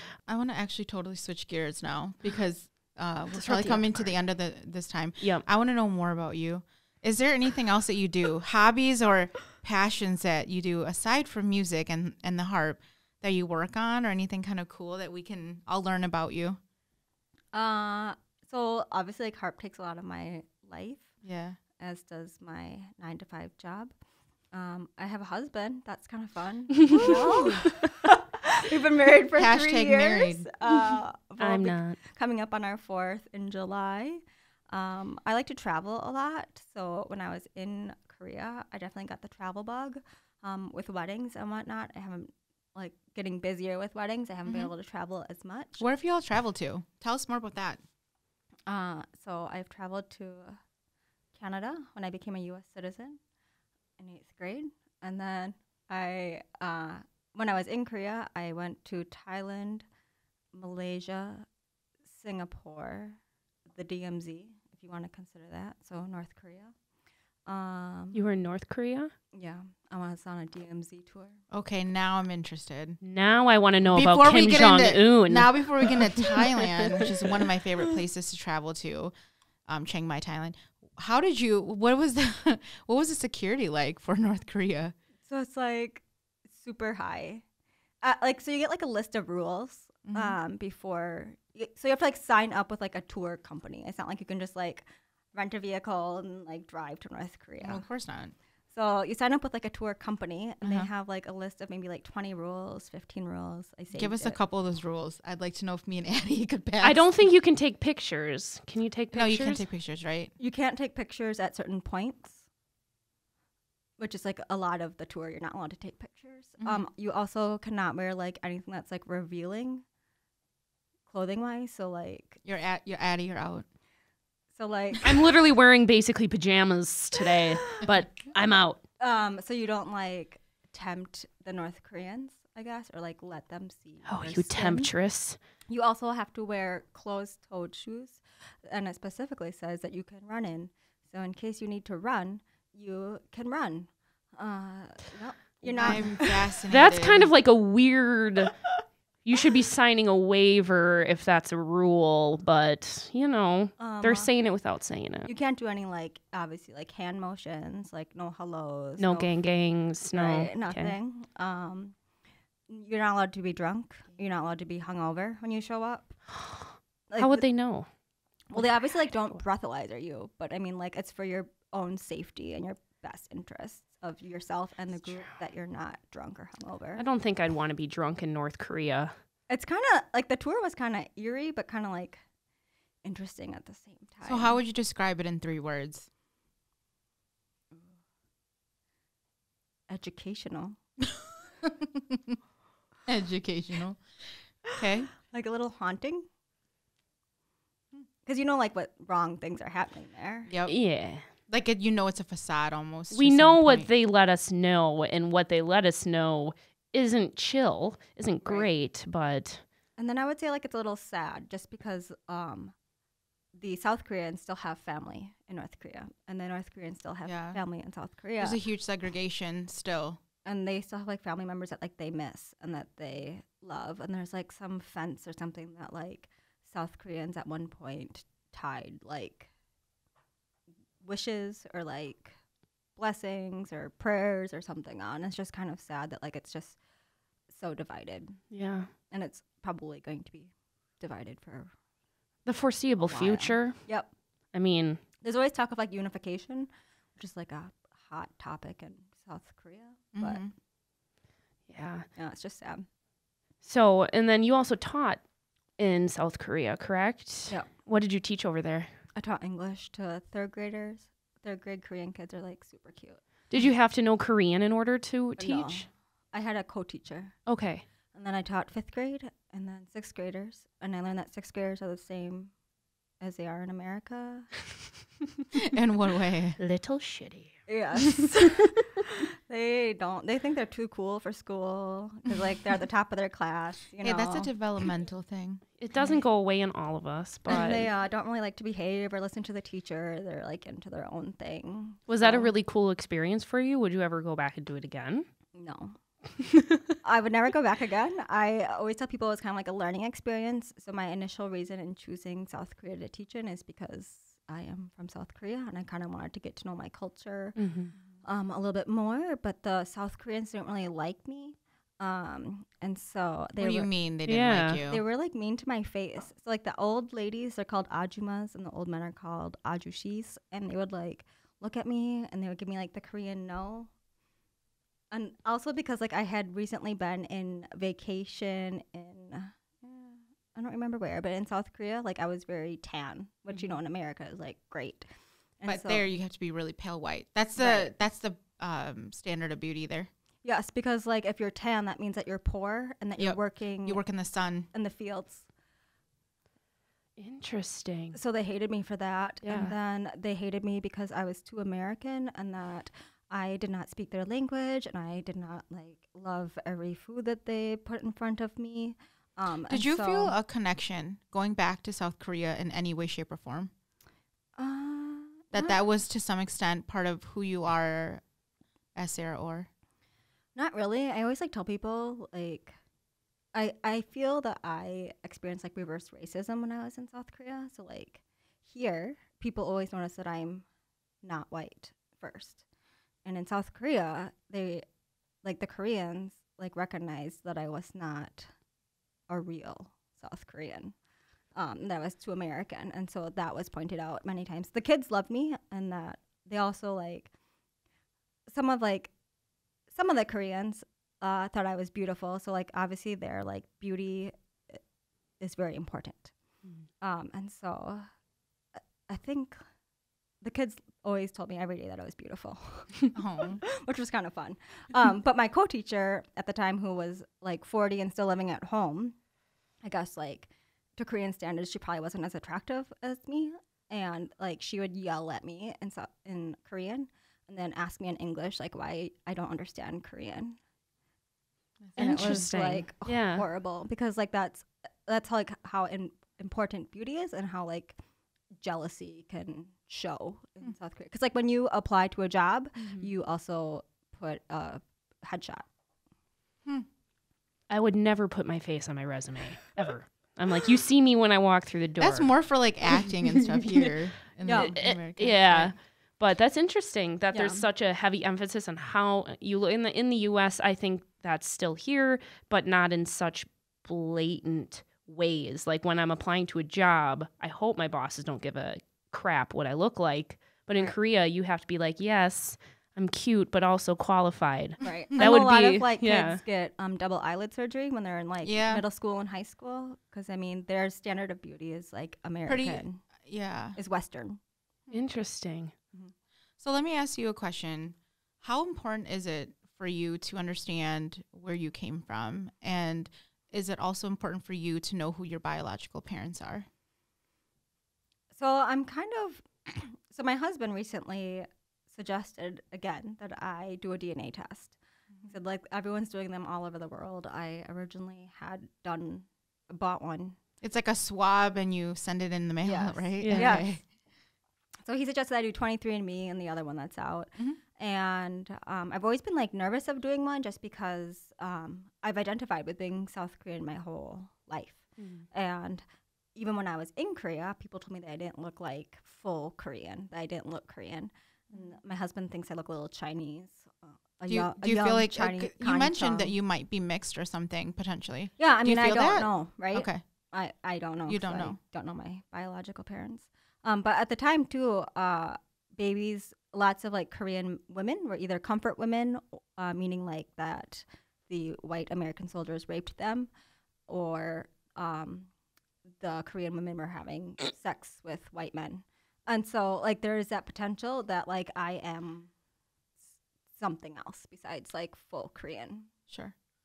I want to actually totally switch gears now because uh, we're probably coming to the end of the this time. Yep. I want to know more about you. Is there anything else that you do, hobbies or passions that you do aside from music and and the harp that you work on, or anything kind of cool that we can all learn about you? Uh, So obviously, like harp takes a lot of my life, Yeah. as does my nine to five job. Um, I have a husband. That's kind of fun. We've been married for three Hashtag years. married. Uh, I'm not. coming up on our fourth in July. Um, I like to travel a lot. So when I was in Korea, I definitely got the travel bug um, with weddings and whatnot. I haven't like getting busier with weddings. I haven't been Mhm. able to travel as much. Where have you all traveled to? Tell us more about that. Uh, so I've traveled to Canada when I became a U.S. citizen in eighth grade, and then I, uh, when I was in Korea, I went to Thailand, Malaysia, Singapore, the DMZ, if you want to consider that. So North Korea. Um, You were in North Korea? yeah, I was on a DMZ tour. Okay, now I'm interested. Now I want to know Before about Kim Jong Un. Now, before we get into Thailand, which is one of my favorite places to travel to, um, Chiang Mai, Thailand. How did you? What was the? What was the security like for North Korea? So it's like super high. Uh, like so you get like a list of rules Mhm. um before y- so you have to like sign up with like a tour company. It's not like you can just like rent a vehicle and like drive to North Korea. Well, of course not. So you sign up with like a tour company and Uh-huh. they have like a list of maybe like 20 rules, 15 rules. I saved Give us a couple of those rules. I'd like to know if me and Addie could pass. I don't think you can take pictures. Can you take pictures? No, you can't take pictures, right? You can't take pictures at certain points, which is like a lot of the tour. You're not allowed to take pictures. Mm-hmm. Um, you also cannot wear like anything that's like revealing, clothing wise. So like, You're at. You're Addie. You're out. So like, I'm literally wearing basically pajamas today, but I'm out. um, so you don't like tempt the North Koreans, I guess, or like let them see. Oh, you skin. temptress. You also have to wear closed-toed shoes, and it specifically says that you can run in. So in case you need to run, you can run. Uh, yep. You're not. I'm fascinated. That's kind of like a weird. You should be signing a waiver if that's a rule, but you know, Um, they're saying it without saying it. you can't do any like obviously like hand motions, like no hellos, No gang gangs, no. right, Okay. nothing. Um, you're not allowed to be drunk. You're not allowed to be hungover when you show up. Like, How would they know? Well, they obviously like don't breathalyzer you, but I mean like it's for your own safety and your best interests of yourself and the group that you're not drunk or hungover. I don't think I'd want to be drunk in North Korea. It's kind of like the tour was kind of eerie, but kind of like interesting at the same time. So how would you describe it in three words? educational? Educational. Okay. Like a little haunting? Hmm. Because you know, like what wrong things are happening there. Yep. Yeah. Like it, you know, it's a facade almost. we know what point. they let us know, and what they let us know isn't chill, isn't Right. great, but And then I would say like it's a little sad just because um, the South Koreans still have family in North Korea, and the North Koreans still have Yeah. family in South Korea, There's a huge segregation still. and they still have like family members that like they miss and that they love. And there's like some fence or something that like South Koreans at one point tied like wishes or like blessings or prayers or something on. It's just kind of sad that like it's just so divided, yeah. and it's probably going to be divided for The foreseeable future. Yep. I mean, There's always talk of like unification, which is like a hot topic in South Korea. But Mhm. yeah. yeah, it's just sad. So, and then you also taught in South Korea, correct? Yeah. What did you teach over there? I taught English to third graders. Third grade Korean kids are like super cute. Did you have to know Korean in order to teach? I had a co-teacher, Okay. and then I taught fifth grade and then sixth graders, and I learned that sixth graders are the same as they are in America. In what way? Little shitty. Yes. they don't. They think they're too cool for school because like they're at the top of their class. You know. Yeah, that's a developmental thing. It doesn't go away in all of us, but and they uh, don't really like to behave or listen to the teacher. They're like into their own thing. was that a really cool experience for you? Would you ever go back and do it again? no? I would never go back again. I always tell people it's kind of like a learning experience. So my initial reason in choosing South Korea to teach in is because I am from South Korea and I kind of wanted to get to know my culture Mm-hmm. Um, a little bit more. But the South Koreans didn't really like me Um, and so they what do were you mean they didn't Yeah. like you? they were like mean to my face. So like the old ladies are called ajumas and the old men are called ajushis, and they would like look at me and they would give me like the Korean no. And also because like I had recently been in vacation in uh, I don't remember where, but in South Korea, like I was very tan, which you know in America is like great. And but so- there you have to be really pale white. That's the Right. that's the um, standard of beauty there. yes, because like if you're tan, that means that you're poor and that you're working You work in the sun. in the fields. Interesting. so they hated me for that Yeah. and then they hated me because i was too american and that i did not speak their language and i did not like love every food that they put in front of me um Did you so- feel a connection going back to South Korea in any way, shape, or form? uh, That not, that was to some extent part of who you are as Sarah Ohr. not really. I always like tell people like i i feel that i experienced like reverse racism when i was in south korea. So like here people always notice that i'm not white first. And in south korea they like the koreans like recognized that i was not a real south korean um, that I was too american and so that was pointed out many times. The kids loved me and that they also like some of like some of the koreans uh, thought i was beautiful so like obviously their like beauty is very important. Um, and so I- i think the kids always told me every day that i was beautiful Oh, which was kind of fun. Um, but my co-teacher at the time, who was like 40 and still living at home, I guess like to Korean standards, she probably wasn't as attractive as me, and like she would yell at me in so- in Korean, and then ask me in English like why I don't understand Korean. And it was like Yeah. horrible because like that's that's how, like how in, important beauty is and how like jealousy can show in South Korea. Because like when you apply to a job, you also put a headshot. Hmm. I would never put my face on my resume ever. I'm like, you see me when I walk through the door. that's more for like acting and stuff here. In Yeah. the Eh, America. yeah. Right. But that's interesting that there's such a heavy emphasis on how you look in the in the U.S. I think that's still here, but not in such blatant ways. Like when I'm applying to a job, I hope my bosses don't give a crap what I look like. But in Right. Korea, you have to be like, yes, I'm cute, but also qualified. Right. That I know would a lot be- of like yeah. kids get um, double eyelid surgery when they're in like Yeah. middle school and high school because I mean their standard of beauty is like American, Pretty, Yeah. is Western. Interesting. So let me ask you a question. How important is it for you to understand where you came from? And is it also important for you to know who your biological parents are? So I'm kind of so my husband recently suggested again that I do a DNA test. He said like everyone's doing them all over the world. I originally had done bought one. It's like a swab and you send it in the mail, Yes. right? Yeah. Yes. So he suggested I do 23andMe and the other one that's out. Mhm. And um, I've always been like nervous of doing one just because um, I've identified with being South Korean my whole life. And even when I was in Korea, people told me that I didn't look like full Korean, that I didn't look Korean. And my husband thinks I look a little Chinese. Uh, Do you, a do you feel like Chinese you mentioned that you might be mixed or something potentially? Yeah, I do mean, I don't that? know, right? Okay. I, I don't know. You don't I know. don't know my biological parents. Um, but at the time too, uh, babies, lots of like Korean women were either comfort women, uh, meaning like that the white American soldiers raped them, or um, the Korean women were having sex with white men. And so like there is that potential that like I am something else besides like full Korean. Sure.